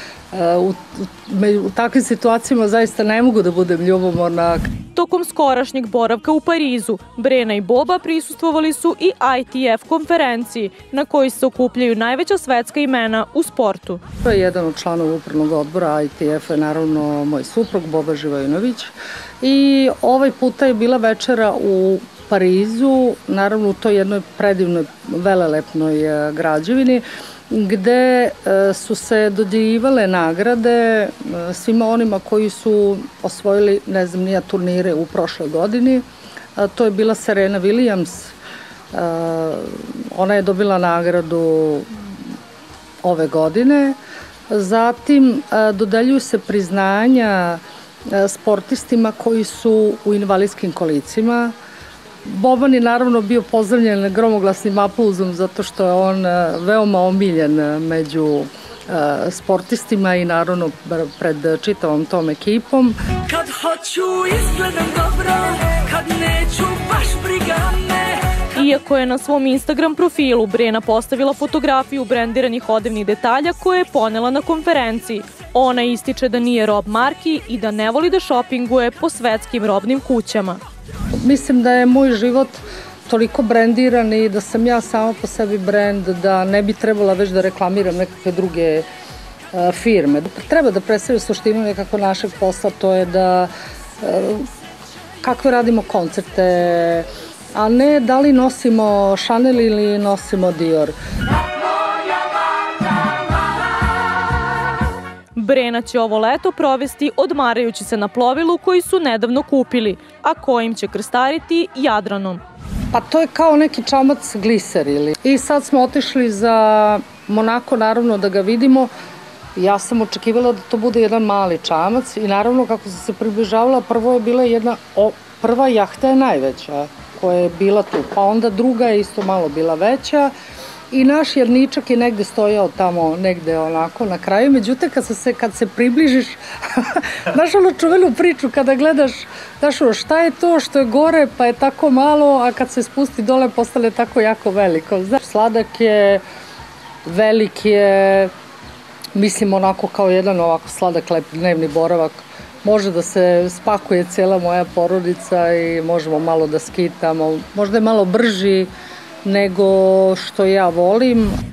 e, u, u, u takvim situacijama zaista ne mogu da budem ljubomorna. Tokom skorašnjeg boravka u Parizu, Brena i Boba prisustvovali su i ITF konferenciji, na kojoj se okupljaju najveća svetska imena u sportu. To je jedan od članova upravnog odbora ITF je naravno moj suprug Boba Živojinović. I ovaj puta je bila večera u Parizu, naravno u toj jednoj predivnoj, velelepnoj e, građevini, gde e, su se dodjeljivale nagrade e, svima onima koji su osvojili, ne znam, nija turnire u prošloj godini. To je bila Serena Williams. Ona je dobila nagradu ove godine. Zatim dodeljuju se priznanja sportistima koji su u invalidskim kolicima, Boban je naravno bio pozdravljen gromoglasnim aplauzom zato što je on e, veoma omiljen e, među e, sportistima i naravno pred čitavom tom ekipom. Kad hoću izgledam dobro Kad neću baš briga me Iako je na svom Instagram profilu Brena postavila fotografiju brendiranih odevnih detalja koje je ponela na konferenciji, ona ističe da nije rob marki i da ne voli da šopinguje po svetskim robnim kućama. Mislim da je moj život toliko brendiran i da sam ja sama po sebi brend, da ne bi trebala već da reklamiram nekakve druge uh, firme. Treba da predstavlja suštinu nekako našeg posla, to je da uh, kakve radimo koncerte, a ne da li nosimo Chanel ili nosimo Dior. Brena će ovo leto provesti odmarajući se na plovilu koji su nedavno kupili, a kojim će krstariti Jadranom. Pa to je kao neki čamac gliserili. I sad smo otišli za Monako, naravno da ga vidimo. Ja sam očekivala da to bude jedan mali čamac i naravno kako sam se približavala, prvo je bila jedna, o, prva jahta je najveća koja je bila tu, pa onda druga je isto malo bila veća i naš jerničak je negde stojao tamo, negde onako na kraju. Međutim, kad se, kad se približiš, znaš ono čuvenu priču, kada gledaš, znaš ono, šta je to što je gore, pa je tako malo, a kad se spusti dole, postane tako jako veliko. Znaš, sladak je, velik je, mislim onako kao jedan ovako sladak lep dnevni boravak. Može da se spakuje cela moja porodica i možemo malo da skitamo. Možda je malo brži, nego što ja volim.